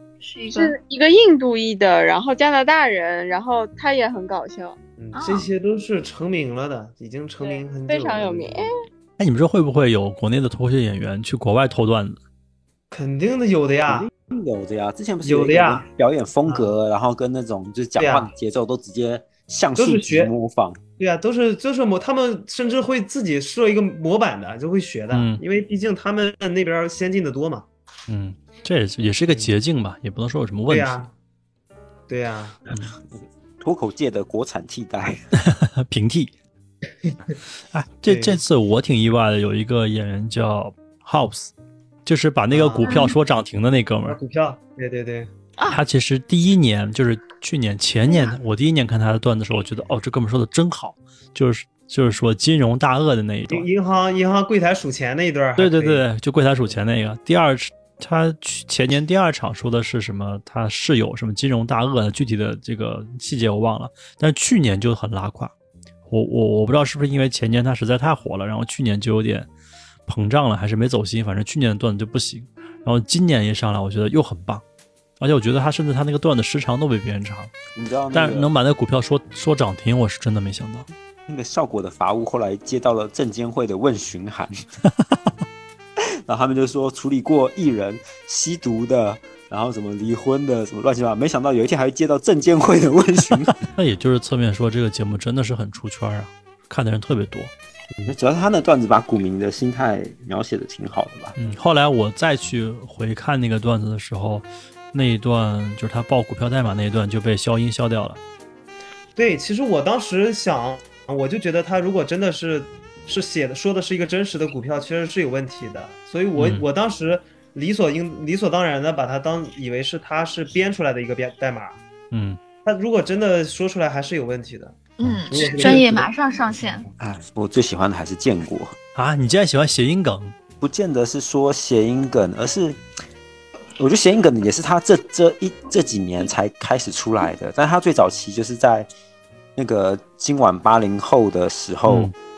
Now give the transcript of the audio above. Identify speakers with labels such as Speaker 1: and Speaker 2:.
Speaker 1: 是一个
Speaker 2: 是一个印度裔的，然后加拿大人，然后他也很搞笑。
Speaker 3: 嗯
Speaker 1: 啊，
Speaker 3: 这些都是成名了的，已经成名很久了，
Speaker 2: 非常有名哎
Speaker 4: 哎，你们说会不会有国内的脱口秀演员去国外偷段子？
Speaker 3: 肯定的有的呀，
Speaker 5: 有的呀，之前不是
Speaker 3: 有的呀，嗯
Speaker 5: 表演风格，然后跟那种就是讲话
Speaker 3: 对
Speaker 5: 的
Speaker 3: 呀
Speaker 5: 节奏都直接像
Speaker 3: 都
Speaker 5: 素
Speaker 3: 是
Speaker 5: 级
Speaker 3: 学
Speaker 5: 模仿。
Speaker 3: 对啊呀，都是就是模，他们甚至会自己设一个模板的，就会学的
Speaker 4: 嗯，
Speaker 3: 因为毕竟他们那边儿先进的多嘛，
Speaker 4: 嗯，这也是也是一个捷径吧，也不能说有什么问
Speaker 3: 对
Speaker 4: 题。
Speaker 3: 呀，对啊呀，
Speaker 5: 脱口界的国产替代，
Speaker 4: 平 替。哎，这
Speaker 3: 啊对
Speaker 4: 这次我挺意外的，有一个演员叫 House，就是把
Speaker 3: 啊
Speaker 4: 那个股票说涨停的那哥们
Speaker 3: 买
Speaker 4: 儿。
Speaker 3: 股票，对对对，
Speaker 4: 他其实第一年就是去年前年，
Speaker 3: 啊
Speaker 4: 我第一年看他的段子的时候，我觉得哦，这哥们儿说的真好，就是就是说金融大鳄的那一段
Speaker 3: 银。银行银行柜台数钱那一段，
Speaker 4: 对对，对，就柜台数钱那个。第二，他去前年第二场说的是什么？他室友什么金融大鳄的，具体的这个细节我忘了。但是去年就很拉胯，我我我不知道是不是因为前年他实在太火了，然后去年就有点膨胀了，还是没走心。反正去年的段子就不行，然后今年一上来，我觉得又很棒。而且我觉得他甚至他那个段子时长都比别人长，
Speaker 5: 你知道那
Speaker 4: 但是能
Speaker 5: 个
Speaker 4: 把那股票说说涨停，我是真的没想到。
Speaker 5: 那个效果的法务后来接到了证监会的问询函，然后他们就说处理过艺人吸毒的，然后什么离婚的，什么乱七八糟。没想到有一天还会接到证监会的问询，
Speaker 4: 那也就是侧面说这个节目真的是很出圈啊，看的人特别多。
Speaker 5: 主要是他那段子把股民的心态描写的挺好的吧。
Speaker 4: 嗯，后来我再去回看那个段子的时候，那一段就是他报股票代码那一段就被消音消掉了。
Speaker 3: 对，其实我当时想，我就觉得他如果真的是是写的说的是一个真实的股票，其实是有问题的，所以我、
Speaker 4: 嗯
Speaker 3: 我当时理所应理所当然的把它当以为是他是编出来的一个编代码，
Speaker 4: 嗯，
Speaker 3: 他如果真的说出来还是有问题的。
Speaker 1: 嗯
Speaker 3: 如果是，
Speaker 1: 专业马上上线。
Speaker 5: 哎，我最喜欢的还是建国，
Speaker 4: 啊，你竟然喜欢谐音梗？
Speaker 5: 不见得是说谐音梗，而是我觉得谐音梗也是他这这一这几年才开始出来的，但他最早期就是在那个今晚八零后的时候，
Speaker 4: 嗯